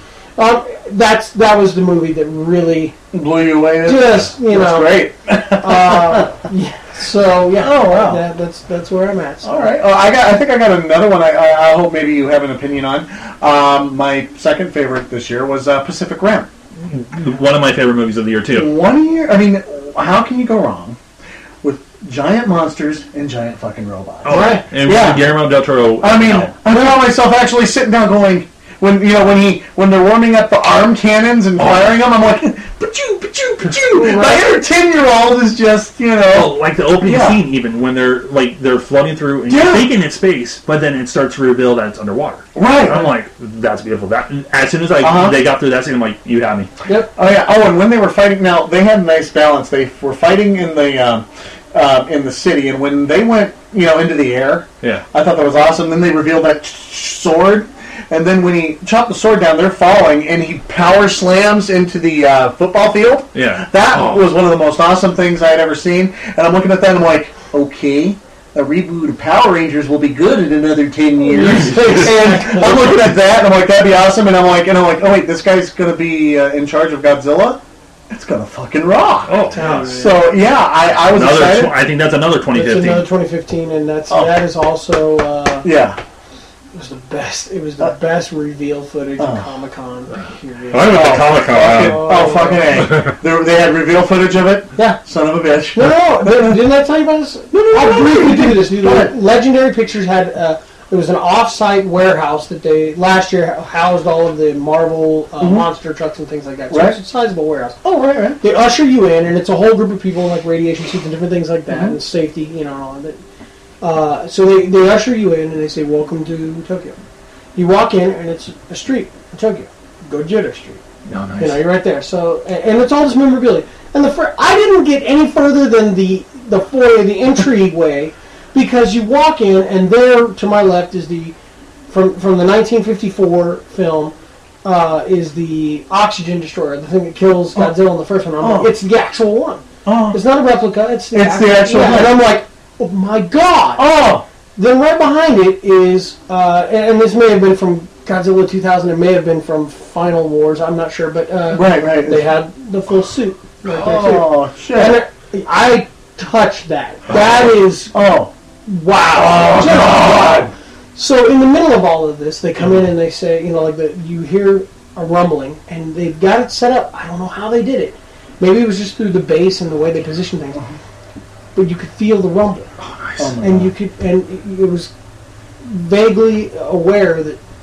um, that's that was the movie that really Blew you away. just you That's know. great. Uh, yeah. So yeah. Oh, wow. That, that's that's where I'm at. So. All right. Oh, I got. I think I got another one. I, I, I hope maybe you have an opinion on. Um, my second favorite this year was uh, Pacific Rim. One of my favorite movies of the year too. One year. I mean, how can you go wrong with giant monsters and giant fucking robots? Oh, Right. and Yeah. Guillermo del Toro. I mean, no. I found myself actually sitting down Oh. going, when you know when he when they're warming up the arm cannons and firing them, I'm like, but you, but pachoo, pachoo. My inner ten year old is just you know. Well, oh, like the opening Yeah. scene, even when they're like they're floating through and Yeah. you're thinking it's space, but then it starts to reveal that it's underwater. Right. I'm like, that's beautiful. That as soon as I Uh-huh. they got through that scene, I'm like, you have me. Yep. Oh yeah. Oh, and when they were fighting, now they had a nice balance. They were fighting in the um, uh, in the city, and when they went, you know, into the air, Yeah. I thought that was awesome. Then they revealed that sword, and then when he chopped the sword down, they're falling, and he power slams into the uh, football field. Yeah. That Oh. was one of the most awesome things I had ever seen. And I'm looking at that, and I'm like, okay. A reboot of Power Rangers will be good in another ten years. and I'm looking at that, and I'm like, that'd be awesome. And I'm like, and I'm like, oh wait, this guy's gonna be uh, in charge of Godzilla. That's gonna fucking rock. Oh, So yeah, I, I was another. excited. Tw- I think that's another That's 2015. another 2015, and that's Oh. that is also uh, yeah. it was the best. It was the Uh, best reveal footage Oh. of Comic Con. I went Oh, to Comic Fucking- Con. oh, fucking a! they, they had reveal footage of it. Yeah. Son of a bitch. No, no, no, didn't I tell you about this? No, no, I no, briefly no. do this. Go ahead. Legendary Pictures had uh, it was an off-site warehouse that they last year housed all of the Marvel uh, monster trucks and things like that. So Right. it's a sizable warehouse. Oh right, right. They usher you in, and it's a whole group of people like radiation suits and different things like that, and safety, you know, and all of it. Uh, so they, they usher you in, and they say, "Welcome to Tokyo." You walk in, and it's a street in Tokyo. Go Jitter Street. Oh, No, You know, nice. you're right there. So, and, and it's all this memorabilia. And the fir- I didn't get any further than the the foyer, the entryway, because you walk in, and there to my left is the from from the 1954 film uh, is the oxygen destroyer, the thing that kills Godzilla in the first one. I'm like, Oh. it's the actual one. Oh. It's not a replica. It's the, It's the actual yeah, one. And I'm like, oh my god. Oh. Then right behind it is, uh, and, and this may have been from Godzilla 2000. It may have been from Final Wars. I'm not sure, but uh, Right, right. they had the full suit. Right there, too. Oh shit. And it- I touched that. That is oh. wow. Just wow. So in the middle of all of this, they come in and they say, you know, like the, you hear a rumbling, and they've got it set up. I don't know how they did it. Maybe it was just through the bass and the way they positioned things, but you could feel the rumble Oh, my and God. you could and it- it was vaguely aware that